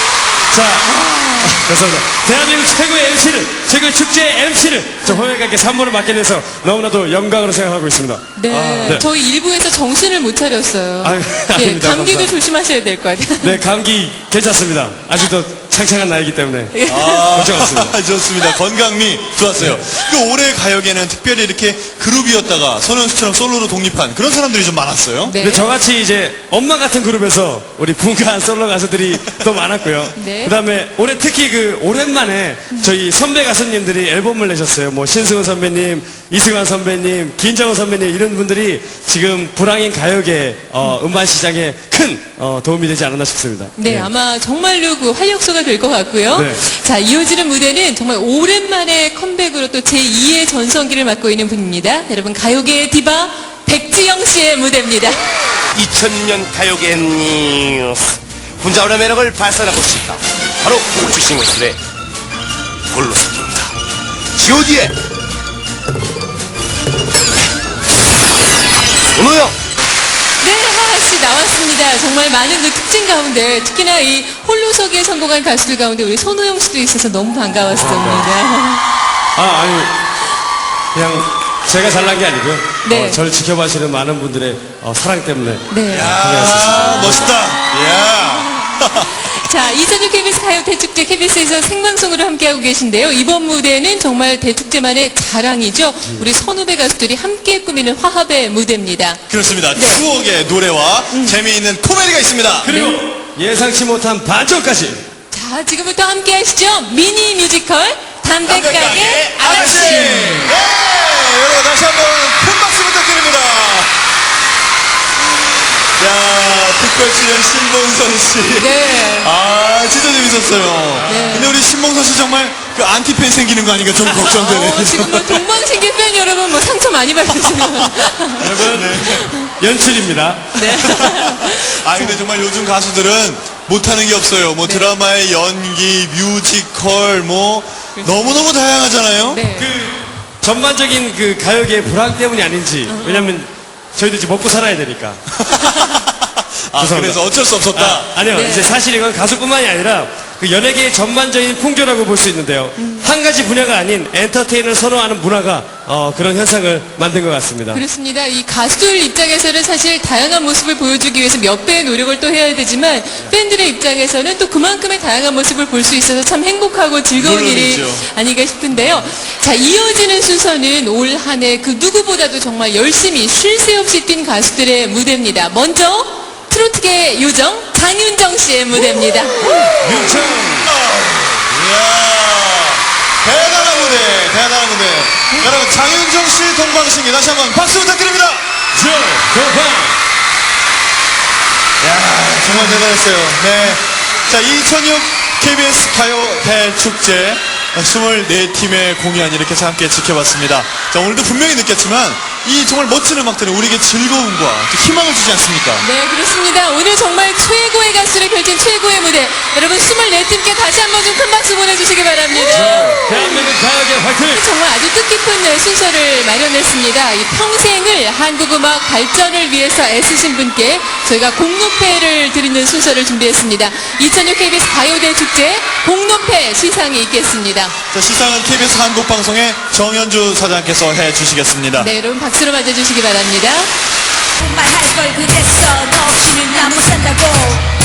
자, 아, 감사합니다. 대한민국 최고의 MC를, 최고의 축제 MC를 저 호영이가 이렇게 3부를 맡게 돼서 너무나도 영광으로 생각하고 있습니다. 네, 네. 저희 1부에서 정신을 못 차렸어요. 아유, 예, 아닙니다. 감기도 감사합니다. 조심하셔야 될 것 같아요. 네, 감기 괜찮습니다. 아직도 창창한 나이기 때문에 아, 걱정 없습니다. 좋습니다. 건강미 좋았어요. 그 올해 가요계는 특별히 이렇게 그룹이었다가 선영 씨처럼 솔로로 독립한 그런 사람들이 좀 많았어요. 네. 근데 저같이 이제 엄마 같은 그룹에서 우리 분가한 솔로 가수들이 또 많았고요. 네. 그 다음에 올해 특히 그 오랜만에 저희 선배 가수님들이 앨범을 내셨어요. 뭐 신승훈 선배님, 이승환 선배님, 김정은 선배님 이런 분들이 지금 불황인 가요계 어, 음반 시장에 큰 어, 도움이 되지 않았나 싶습니다. 네, 예. 아마 정말로 그 활력소가 될 것 같고요. 네. 자, 이어지는 무대는 정말 오랜만에 컴백으로 또 제2의 전성기를 맡고 있는 분입니다. 여러분, 가요계의 디바 백지영 씨의 무대입니다. 2000년 가요계 뉴스 혼자오의 매력을 발산하고 싶다 바로 주신 것들의 홀로서기입니다 god의 손호영 네, 씨 나왔습니다. 정말 많은 그 특징 가운데 특히나 이 홀로서기에 성공한 가수들 가운데 우리 손호영 씨도 있어서 너무 반가웠습니다. 아, 아니, 그냥 제가 잘난 게 아니고요. 네. 어, 저를 지켜봐주시는 많은 분들의 어, 사랑 때문에 네. 아, 멋있다. 야. 자, 2006 KBS 가요 대축제 KBS에서 생방송으로 함께하고 계신데요. 이번 무대는 정말 대축제만의 자랑이죠. 우리 선후배 가수들이 함께 꾸미는 화합의 무대입니다. 그렇습니다. 네. 추억의 노래와 재미있는 코미디가 있습니다. 그리고 예상치 못한 반전까지 자, 지금부터 함께 하시죠. 미니 뮤지컬 담백가게 담백가게 아가씨. 네, 여러분 다시 한번 큰 박수 부탁드립니다. 야, 특별 출연 신봉선 씨. 네. 아, 진짜 재밌었어요. 네. 근데 우리 신봉선 씨 정말 그 안티팬 생기는 거 아닌가 좀 걱정되네. 어, 지금 뭐 동방신기 팬 여러분 뭐 상처 많이 받으시면. 여러분 연출입니다. 네. 아 근데 정말 요즘 가수들은 못하는 게 없어요. 뭐 드라마의 연기, 뮤지컬, 뭐 너무너무 다양하잖아요. 네. 그 전반적인 그 가요계의 불황 때문이 아닌지 왜냐면 저희도 이제 먹고 살아야 되니까. 아 죄송합니다. 그래서 어쩔 수 없었다. 아, 아니요. 네. 이제 사실 이건 가수뿐만이 아니라 그 연예계의 전반적인 풍조라고 볼 수 있는데요. 한 가지 분야가 아닌 엔터테인을 선호하는 문화가 어, 그런 현상을 만든 것 같습니다. 그렇습니다. 이 가수들 입장에서는 사실 다양한 모습을 보여주기 위해서 몇 배의 노력을 또 해야 되지만 팬들의 입장에서는 또 그만큼의 다양한 모습을 볼 수 있어서 참 행복하고 즐거운 일이 물론이죠. 아닌가 싶은데요. 자, 이어지는 순서는 올 한 해 그 누구보다도 정말 열심히 쉴 새 없이 뛴 가수들의 무대입니다. 먼저 트로트계 요정 장윤정 씨의 무대입니다. 윤청 이야 대단한 무대, 대단한 무대. 여러분 장윤정 씨 동방신기 다시 한번 박수 부탁드립니다. 조 도방 야 정말 대단했어요. 네. 자 2006 KBS 가요 대축제 24팀의 공연 이렇게 함께 지켜봤습니다. 자 오늘도 분명히 느꼈지만 이 정말 멋진 음악들은 우리에게 즐거움과 또 희망을 주지 않습니까? 네, 그렇습니다. 오늘 정말 최고의 가수를 펼친 최고의 무대. 여러분 24팀께 다시 한번 좀 큰 박수 보내주시기 바랍니다. 대한민국 가요계 화이팅! 정말 아주 뜻깊은 순서를 마련했습니다. 이 평생을 한국음악 발전을 위해서 애쓰신 분께 저희가 공로패를 드리는 순서를 준비했습니다. 2006 KBS 가요대 축제 공로패 시상이 있겠습니다. 자 시상은 KBS 한국방송의 정현주 사장께서 해주시겠습니다. 네, 여러분 박수 로 맞아주시기 바랍니다. 말할 걸 그랬어 너 없이는 못 산다고